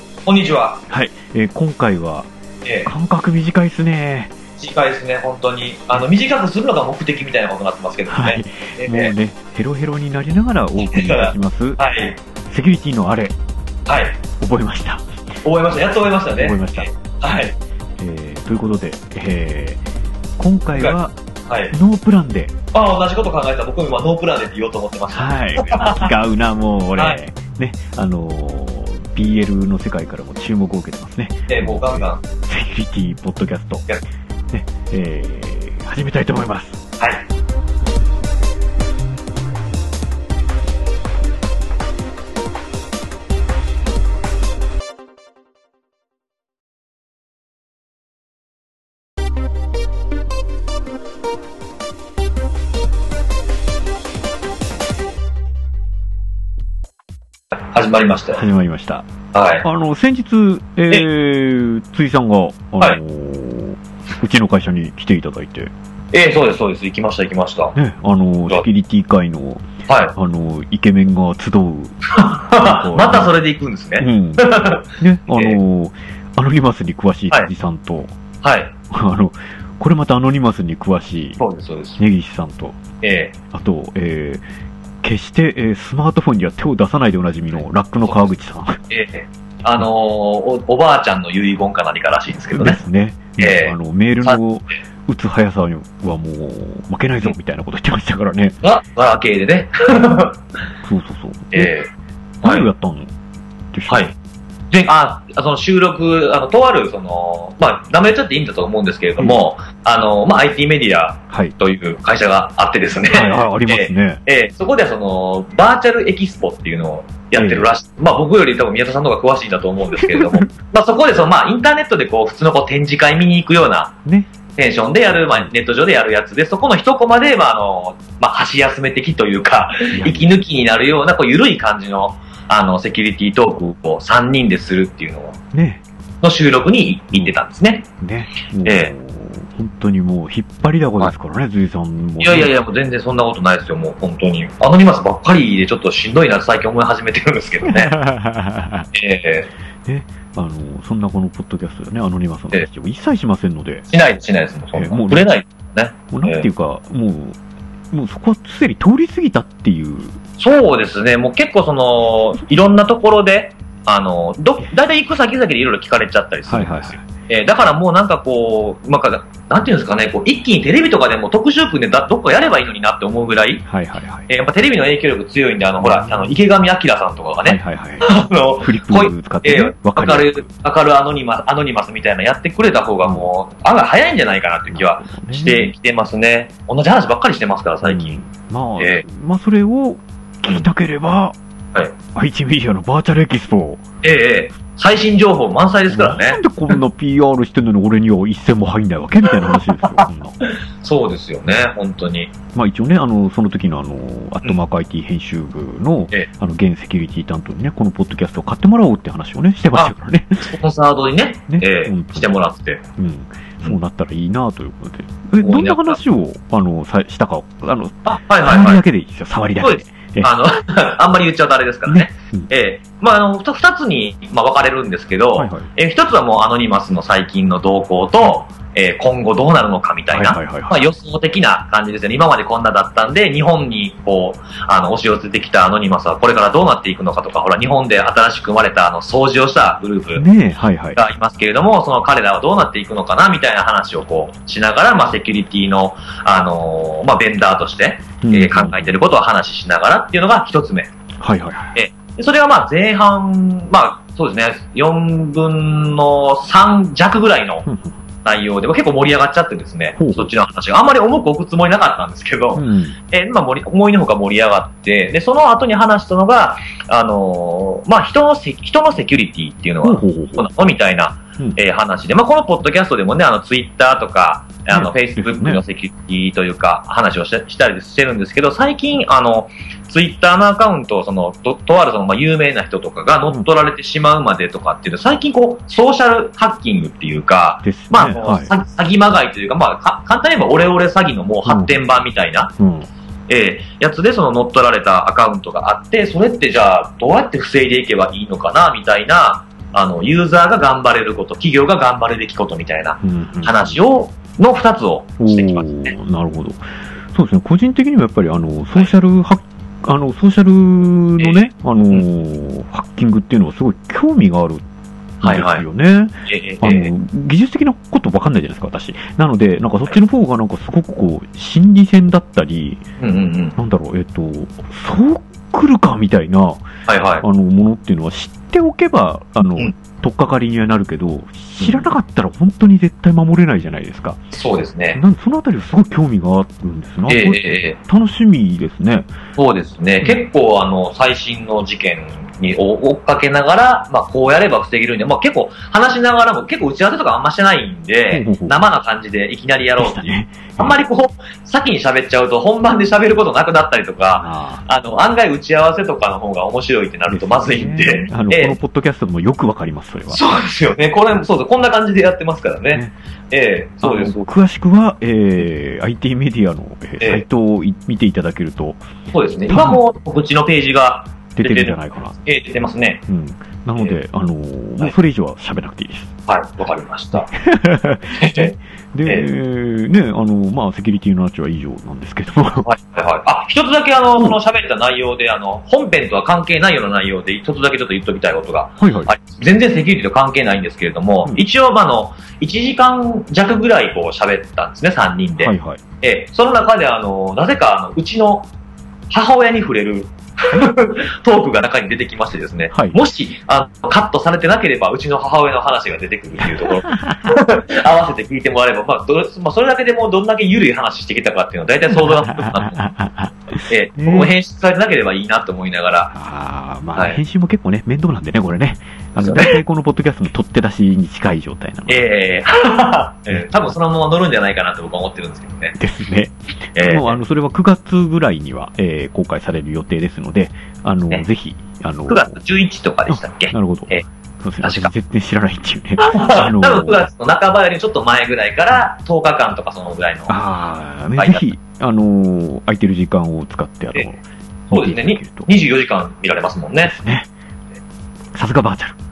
こんにちは。はい。えー今回は、ええ、間隔短いですね。短いですね、本当に。あの、短くするのが目的みたいなことになってますけどもね。はい。ええもうね、ヘロヘロになりながらお送りいたします。 はい。セキュリティのあれ、はい。覚えました。覚えました。やっと覚えましたね。覚えましたええはい。えーということで、えー今回ははい。ノープランで、あ、同じこと考えた。僕も今、ノープランでって言おうと思ってました。 はい。使うな、もう俺。はいね、あのー BL の世界からも注目を受けてますね。ええ、もうガンガン。セキュリティポッドキャスト。やね、えー始めたいと思います。はい。始まりましたよ。始まりました。はい。あの、先日、えー、ついさんが、あのーうちの会社に来ていただいて、ええ、そうです、そうです。行きました、行きまし た。はね、あのーセキュリティ界の、い。あのーイケメンが 集う、 またそれで行くんですうね。ん。ね、あのーアノニマスに詳しい辻さんと、はい。あの、これまたアノニマスに詳しいそうです、そうです。根岸さんと、ええ。あと、えー、決して、えースマートフォンには手を出さないでおなじみのラックの川口さんええ、あのーお、おばあちゃんの遺言か何からしいんですけどでね。すね。ええあのメールの打つ速さはもう負けないぞみたいなこと言ってましたからね。が、ガラケーでね。そうそうそう。ええ何をはやい。ったんでしょうはい。で、あ、その収録、あの、とある、その、まあ、名前言っちゃっていいんだと思うんですけれども、あの、まあ、IT メディアはい。という会社があってですね。はい、はいありますね。 ええそこではその、バーチャルエキスポっていうのをやってるらしい。まあ僕より多分宮田さんの方が詳しいんだと思うんですけれ ども、まあそこでその、まあインターネットでこう普通のこう展示会見に行くようなね。テンションでやる、まあ、ネット上でやるやつで、そこの一コマで、まあ、あの、まあ、箸休め的というか、息抜きになるような、こう、緩い感じの、あの、セキュリティトークを3人でするっていうのを、ね。の収録に行ってたんですね。ね。もうええ本当にもう引っ張りだこですからね、ずいさんもね。いやいやいや、もう全然そんなことないですよ、もう本当に。アノニマスばっかりでちょっとしんどいなって最近思い始めてるんですけど ね。あえの、そんなこのポッドキャストでね、アノニマスの話を一切しませんのでー、しないです、しないです、もうそんえな。ーもう触れない。もうなんていうか、もう、もうそこはすでに通り過ぎたっていう、そうですね、もう結構その、いろんなところで、あの、ど、だいたい行く先々でいろいろ聞かれちゃったりすはるいんですよ。はいはい。えーだからもうなんかこう、まあ、なんていうんですかね、こう一気にテレビとかでも特集区でだどっかやればいいのになって思うぐらい、はいはいはい。えーやっぱテレビの影響力強いんで、あの、ほら、あの、池上彰さんとかがはいね、はいはい。あの、フリップ使っえてねー、わか明る。るい、明るいアノニマス、アノニマスみたいなやってくれた方がもう、案外早いんじゃないかなって気はしてきてますね。同じ話ばっかりしてますから、最近。うんまあ、えまあそれを聞きたければ、はい愛知メディアのバーチャルエキスポえーえー最新情報満載ですからなねん。でこんな PR してんのに俺には一銭も入んないわけみたいな話ですよ、こんな。 そうですよね、本当に。まあ一応ね、あの、その時のあの、アットマーク IT 編集部の、ええあの、現セキュリティ担当にね、このポッドキャストを買ってもらおうって話をね、してましたからね。スポンサードにね、ねえー本当にしてもらって。うん。そうなったらいいなということで。え、もうどんやなっ話たを、あの、さしたか、あの、あ、はいは触りいはいだ。けでいいですよ、触りだけで。ええあの、 あんまり言っちゃうとあれですからね。うんええまあ、あの、ふた二つに、まあ、分かれるんですけど、はいはい。え一つはもうアノニマスの最近の動向と、えー今後どうなるのかみたいな、はいはいはいまはあ、い。予想的な感じですよね。今までこんなだったんで、日本に、こう、あの、押し寄せてきたアノニマスはこれからどうなっていくのかとか、ほら、日本で新しく生まれた、あの、掃除をしたグループ。ねえ、はいはい。がいますけれども、その彼らはどうなっていくのかなみたいな話をこうしながら、まあセキュリティの、あのーまあベンダーとして、うんえー考えてることを話ししながらっていうのが一つ目。はいはいはい。でそれがまあ前半、まあそうですね、4分の3弱ぐらいのうん内容で、結構盛り上がっちゃってですねほう、そっちの話が。あんまり重く置くつもりなかったんですけど、うん。えーまあ盛り思いのほか盛り上がって、で、その後に話したのが、あのーまあ人のセ、人のセキュリティっていうのほうは、ほうほうどほうう。なのみたいな、うんえー話で、まあ、このポッドキャストでもね、あのツイッターとか、あのうんフェイスブックのセキュリティというか、話をしたしたりしてるんですけど、最近、あのツイッターのアカウントをそのと、とあるそのまあ有名な人とかが乗っ取られてしまうまでとかっていうの、最近こう、ソーシャルハッキングっていうか、ですね。まあ、あのはい。詐詐欺まがいというか、まあ、か簡単に言えばオレオレ詐欺のもう発展版みたいな、うん。えーやつでその乗っ取られたアカウントがあって、それってじゃあどうやって防いでいけばいいのかな、みたいな、あの、ユーザーが頑張れること、企業が頑張れるべきことみたいなうんうん話を、の二つをしてきますね。おーなるほど。そうですね、個人的にはやっぱり、あの、ソーシャルハッ、あの、ソーシャルのね、あのー、ハッキングっていうのはすごい興味があるんですはいはいよね。えーえあーえーの、技術的なことわかんないじゃないですか、私。なので、なんかそっちの方がなんかすごくこう、心理戦だったり、うんうんうん。なんだろう、えっと、そう来るかみたいな、はいはいあ。の、ものっていうのは知っておけば、あの、うんとっかかりにはなるけど、知らなかったら本当に絶対守れないじゃないですか。そうですね。なんでそのあたりはすごい興味があるんですな。えーえーこれえー楽しみですね。そうですね、うん結構あの最新の事件に追っかけながら、まあ、こうやれば防げるんで、まあ、結構話しながらも結構打ち合わせとかあんましてないんでほうほうほう、生な感じでいきなりやでろうしってたいう。ね。あんまりこう、先に喋っちゃうと本番で喋ることなくなったりとか、ああの、案外打ち合わせとかの方が面白いってなあるとまずいんで、あの、ええこのポッドキャストでもよくわかります、それは。そうですよね。これもそうです。こんな感じでやってますからね。ねええそうですあ。の詳しくは、えー、IT メディアの、えーええサイトをい見ていただけるとそうですね。今も告知のページが、出てるんじゃないかな。ええ出てますね。うん。なので、あのーもうそれ以上は喋らなくていいです。はい、わかりました。で、えね、あのーまあ、セキュリティの話は以上なんですけども。はいはいはい。あ、一つだけあの、その喋った内容で、あの、本編とは関係ないような内容で、一つだけちょっと言っときたいことがはいはい。あります。全然セキュリティと関係ないんですけれども、うん一応、まああの、1時間弱ぐらいこう喋ったんですね、3人で。はいはい。ええその中であの、なぜかあの、うちの母親に触れる トークが中に出てきましてですね、はいもしあのカットされてなければ、うちの母親の話が出てくるっていうところ、 合わせて聞いてもらえれば、まあどれまあ、それだけでもうどんだけ緩い話してきたかっていうのは大体想像がつくなとあええ、ね僕も編集されてなければいいなと思いながら、あー、まあ、はい編集も結構ね、面倒なんでね、これね。あその、うで大体このポッドキャストの取って出しに近い状態なの で。ええええ多分そのまま乗るんじゃないかなと僕は思ってるんですけどね。ですね。ええもう、あの、それは9月ぐらいには、えー公開される予定ですので、あの、ねぜひ、あの、 9月11とかでしたっけなるほど。えそうですね。確か私全然知らないっていう ね。多あの分9月の半ばよりちょっと前ぐらいから10日間とかそのぐらいの。ああ、ねはいぜひ、あのー空いてる時間を使って、あの、えそうですね見ていただける24時間見られますもんね。と。ね。さすがバーチャル。